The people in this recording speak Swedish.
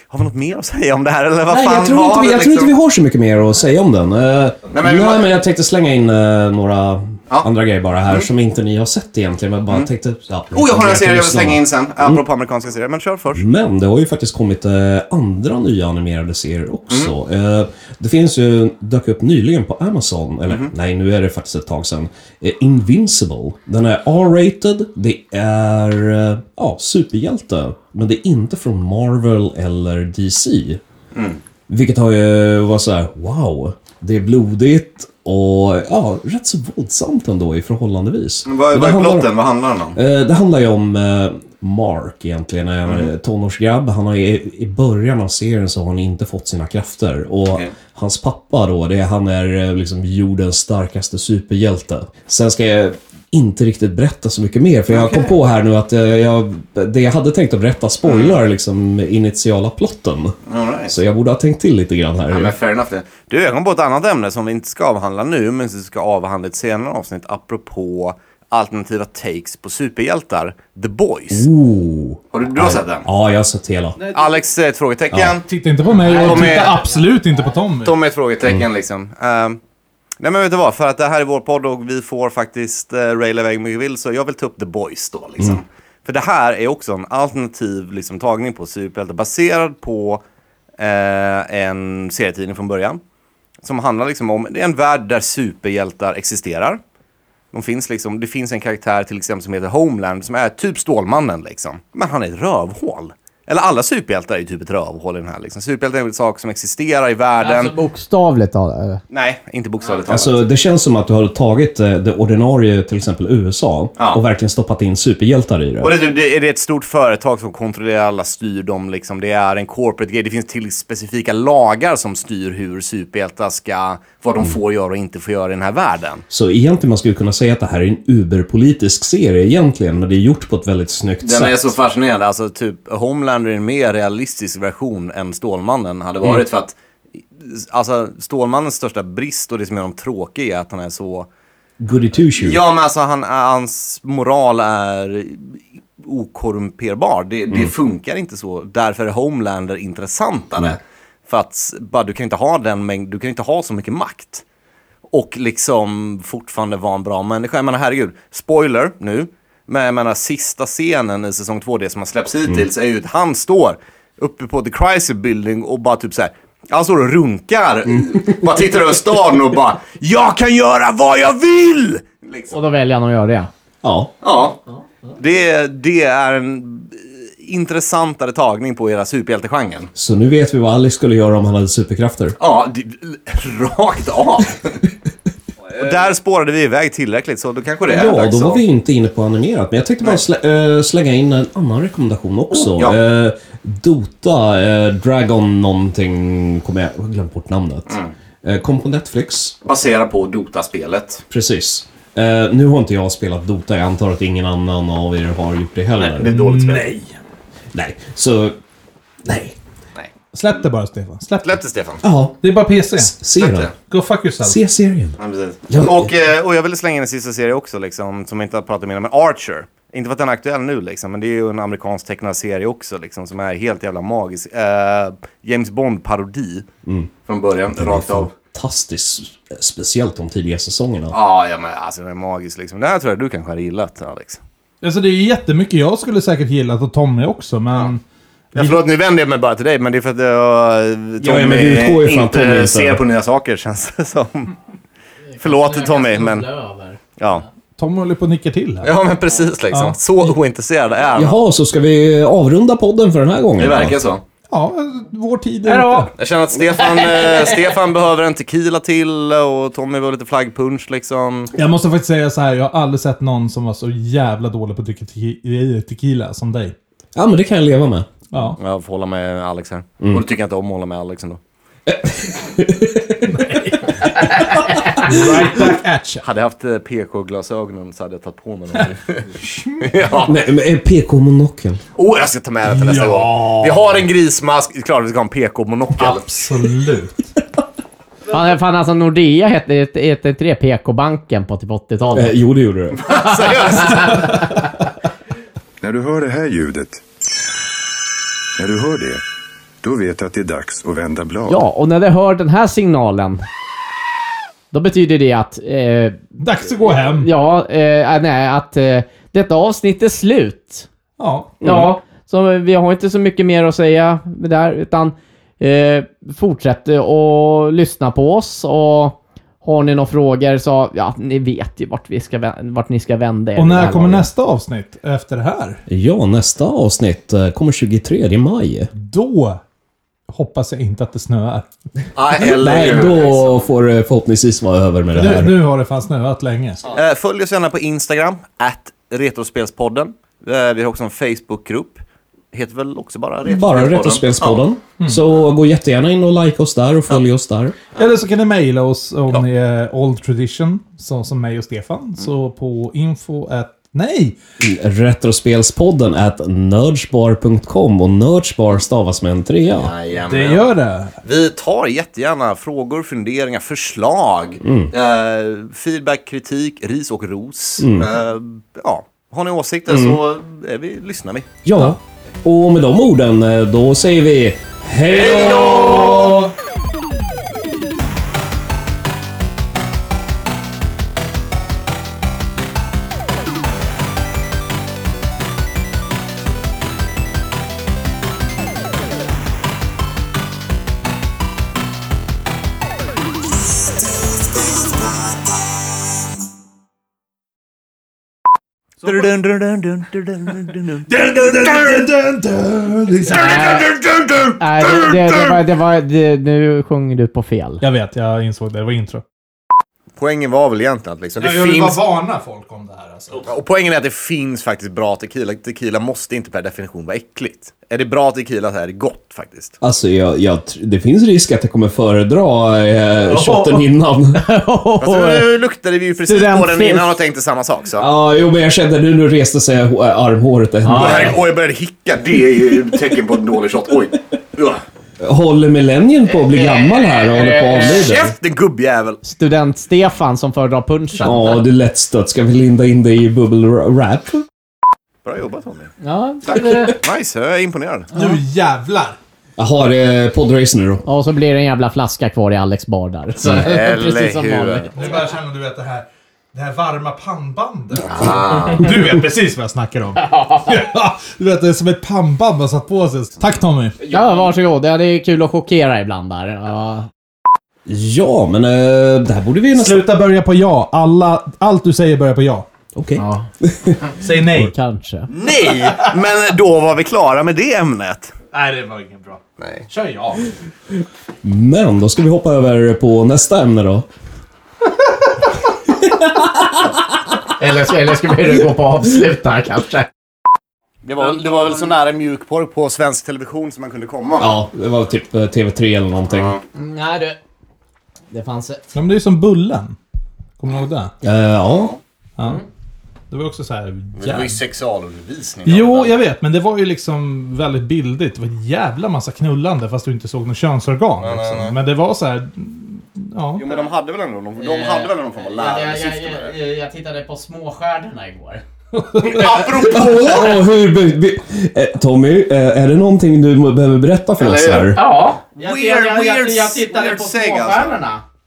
Har vi något mer att säga om det här? Eller vad Mm. Nej, fan jag, tror var inte, vi- det, jag tror inte liksom? vi har så mycket mer att säga om den. Eh, men nej, vi men, må- jag tänkte slänga in eh, några andra grejer bara här som inte ni har sett egentligen. Men jag bara tänkte, ja, Mm. Oh, jag har en serie jag vill lyssna. slänga in sen. Mm. Apropå amerikanska serier, men kör först. Men det har ju faktiskt kommit eh, andra nya animerade serier också. Eh, det finns ju, dök upp nyligen på Amazon, eller Mhm. nej nu är det faktiskt ett tag sedan, eh, Invincible. Den är R-rated, det är eh, ja, superhjälte, men det är inte från Marvel eller DC. Mm. Vilket har ju varit så här: wow, det är blodigt och ja, rätt så våldsamt ändå i förhållandevis. Vad, Men Mm. det vad är handlar om- plotten? Vad handlar den om? Eh, Det handlar ju om eh, Mark egentligen, en Mm. eh, tonårsgrabb. Han har i, I början av serien så har han inte fått sina krafter. Och Okej. hans pappa då, det, är- han är eh, liksom jordens starkaste superhjälte. Sen ska jag inte riktigt berätta så mycket mer, för jag kom på här nu att eh, jag, det jag hade tänkt att berätta spoilar Mm. liksom initiala plotten. All right. Så jag borde ha tänkt till lite grann här. Mm. Ja, men fair enough. Det. Du, jag kom på ett annat ämne som vi inte ska avhandla nu, men som vi ska avhandla i ett senare avsnitt, apropå alternativa takes på superhjältar, The Boys. Oh. Har du, du har sett den? Ja, jag har sett hela. Alex är ett frågetecken, Titta inte på mig och Tommy- titta absolut inte på Tommy. Tom är ett frågetecken liksom. Ehm, nej men vet du vad, för att det här är vår podd och vi får faktiskt uh, raila iväg mycket vill, så jag vill ta upp The Boys då liksom. För det här är också en alternativ liksom, tagning på superhjältar baserad på eh, en serietidning från början. Som handlar liksom om, det är en värld där superhjältar existerar. De finns liksom, det finns en karaktär till exempel som heter Homeland som är typ Stålmannen liksom. Men han är ett rövhål. Eller alla superhjältar är ju typ ett rövhål i den här liksom. Superhjältar är en sak som existerar i världen. Alltså bokstavligt talat. eller? Nej, inte bokstavligt talat. Alltså det känns som att du har tagit eh, det ordinarie, till exempel USA, Ja. och verkligen stoppat in superhjältar i det. Och det, det, det är ett stort företag som kontrollerar alla, styr dem liksom. Det är en corporate grej. Det finns till specifika lagar som styr hur superhjältar ska, vad de får göra och inte får göra i den här världen. Så egentligen man skulle kunna säga att det här är en uberpolitisk serie egentligen, men det är gjort på ett väldigt snyggt Den sätt. är så fascinerande. Alltså, typ, Homelander är en mer realistisk version än Stålmannen hade varit. För att, alltså, Stålmannens största brist och det som gör honom tråkig är att han är så... Goody two shoes. Ja, men alltså han, hans moral är okorrumperbar. Det, det funkar inte så. Därför är Homelander intressantare. För att s- bara, du kan inte ha den mängd, du kan inte ha så mycket makt. Och liksom fortfarande vara en bra människa. Jag menar herregud, spoiler nu. Men jag menar sista scenen i säsong två, det som har släppts hittills, är ju att han står uppe på The Chrysler Building och bara typ så här. Han står och runkar, bara tittar över staden och bara “Jag kan göra vad jag vill!” liksom. Och då väljer han att göra det. Ja. Ja. Det, det är en intressantare tagning på hela superhjältegenren. Så nu vet vi vad Alice skulle göra om han hade superkrafter. Ja, det, rakt av. Och Där spårade vi iväg tillräckligt, så då kanske det är Ja, dags då var att- vi inte inne på animerat, men jag tänkte bara slä, eh, slänga in en annan rekommendation också. Ja. Mm. Eh, Dota, eh, Dragon någonting, kommer jag, jag har glömt bort namnet. Eh, Kom på Netflix. Baserat på Dota-spelet. Precis. Eh, nu har inte jag spelat Dota. Jag antar att ingen annan av er har gjort det heller. Det är ett dåligt spel. Nej. Nej. Så... Nej. Släpp det bara Stefan. Släpp det. Släpp det, Stefan. Ja. Det är bara PC. Se Släpp den. det. Go fuck yourself. Se serien. Ja, precis. och, eh, och jag ville slänga in en sista serie också, liksom, som jag inte har pratat om innan, men Archer. Inte för att den är aktuell nu, liksom, men det är ju en amerikansk tecknad serie också, liksom, som är helt jävla magisk. Eh, James Bond-parodi Mm. från början, rakt av. Fantastiskt. eh, Speciellt de tidiga säsongerna. Ah, ja, men alltså den är magisk liksom. Det här tror jag du kanske hade gillat, Alex. Alltså det är ju jättemycket jag skulle säkert gillat och Tommy också, men... Ja, förlåt, nu vänder jag mig bara till dig, men det är för att eh, Ja, ja, men Tommy vi utgår ju från att inte Tommy inte- ser på nya saker, känns det som. Förlåt Tommy, men... Ja. Tommy håller på och nickar till här. ja, men precis liksom. Så ointresserad är han. Jaha, så ska vi avrunda podden för den här gången? Det då? verkar så. Ja, vår tid är Hej då! ute. Jag känner att Stefan, eh, Stefan behöver en tequila till och Tommy behöver lite flaggpunsch liksom. Jag måste faktiskt säga så här, jag har aldrig sett någon som var så jävla dålig på att dricka tequi- tequila som dig. Ja, men det kan jag leva med. Ja. Jag får hålla med Alex här. Och du tycker inte om att hålla med Alex ändå. Right back at ya. Hade jag haft eh, PK-glasögonen så hade jag tagit på mig dem. ja. Nej, men eh, PK-monokeln. Oh, jag ska ta med det till nästa gång. Vi har en grismask. Det är klart vi ska ha en PK-monokel. Absolut. Fan, fan alltså Nordea hette hette- hette inte det PK-banken på typ 80-talet? Eh, jo, det gjorde det. Seriöst. När du hör det här ljudet, när du hör det, då vet du att det är dags att vända blad. Ja, och när det hör den här signalen. Då betyder det att... Eh, Dags att gå hem. ja, eh, äh, nej, att eh, detta avsnitt är slut. Ja. Mm. Ja, så vi har inte så mycket mer att säga med det där, utan eh, fortsätt eh, att lyssna på oss och har ni några frågor så, ja, ni vet ju vart, vi ska, vä- vart ni ska vända er. Och Det här när kommer laget. nästa avsnitt efter det här? Ja, nästa avsnitt eh, kommer 23 maj. Då hoppas jag inte att det snöar. Ah, eller Nej, hur? då får det förhoppningsvis vara över med det Nu, här. nu har det fan snöat länge. Eh, Följ oss gärna på Instagram, at Retrospelspodden. Eh, Vi har också en Facebookgrupp. Heter väl också bara Retrospelspodden? Bara Retrospelspodden. Så gå jättegärna in och like oss där och följ oss där. Eller så kan ni mejla oss om ni är old tradition, så, som mig och Stefan. Mm. Så på info at... Nej! Retrospelspodden at nerdsbar.com och nerdsbar stavas med en trea. Jajamän. Det gör det. Vi tar jättegärna frågor, funderingar, förslag, eh, feedback, kritik, ris och ros. Eh, ja. Har ni åsikter så är vi, lyssnar vi. Ja, och med de orden eh, då säger vi hej då! Nej, det, det, det var... Det var det, nu sjunger du på fel. Jag vet, jag insåg det. Det var intro. Poängen var väl egentligen att liksom, det finns... varna folk om det här alltså. Och poängen är att det finns faktiskt bra tequila. Tequila måste inte per definition vara äckligt. Är det bra tequila så är det gott faktiskt. Alltså, jag, jag, tr- det finns risk att jag kommer föredra eh, shotten innan. Fast Alltså, nu luktade vi ju precis på den Studentfisk. innan och tänkte samma sak. Så. Ja, jo, men jag kände nu, nu reste sig eh, armhåret ännu. Och jag började hicka. Det är ju tecken på en dålig shot. Oj. Ja. Håller millennium på att bli gammal här och håller på att avlida? Käften gubbjävel! Student-Stefan som föredrar punchen. Ja, du lättstött. Ska vi linda in dig i bubble wrap? Bra jobbat Tommy. Ja, Nice, jag är imponerad. Nu jävlar! Jaha, det är podrace nu då. och så blir det en jävla flaska kvar i Alex bar där. Så, precis som vanligt. Nu börjar jag känna, du vet det här, det här varma pannbandet. Ah. Du vet precis vad jag snackar om. Ja, du vet, det är som ett pannband man satt på sig. Tack Tommy. Ja, varsågod. Ja, det är kul att chockera ibland där. Ja. Ja, men eh, det här borde vi nästan... Sluta börja på ja. Alla, allt du säger börjar på ja. Okej. Säg nej. Kanske. Nej, men då var vi klara med det ämnet. Nej, det var inget bra. Nej. Kör ja. Men då ska vi hoppa över på nästa ämne då. Eller, så- eller ska vi gå på avslut här kanske? Det var, det var väl så nära mjukporr på svensk television som man kunde komma. Ja, det var typ eh, TV3 eller någonting. Nej du. Det fanns... Ja, men det är som Bullen. Kommer du ihåg det? Eh, ja. Ja. Det var också så här... Det var ju jävla- sexualundervisning. Jo, jag vet, men det var ju liksom väldigt bildigt. Det var en jävla massa knullande fast du inte såg något könsorgan. nej, liksom. nej. Men det var så här... Ja. Jo, men de hade väl ändå någon, de hade väl någon form av lärosyfte med det? tittade på Småstjärnorna igår. Apropå! Åh, hur... by- by- eh, Tommy, eh, är det någonting du må- behöver berätta för oss Eller hur? här? Ja. Jag, Weird, jag, jag, jag, weird, jag tittade weird på seg, alltså. Småstjärnorna.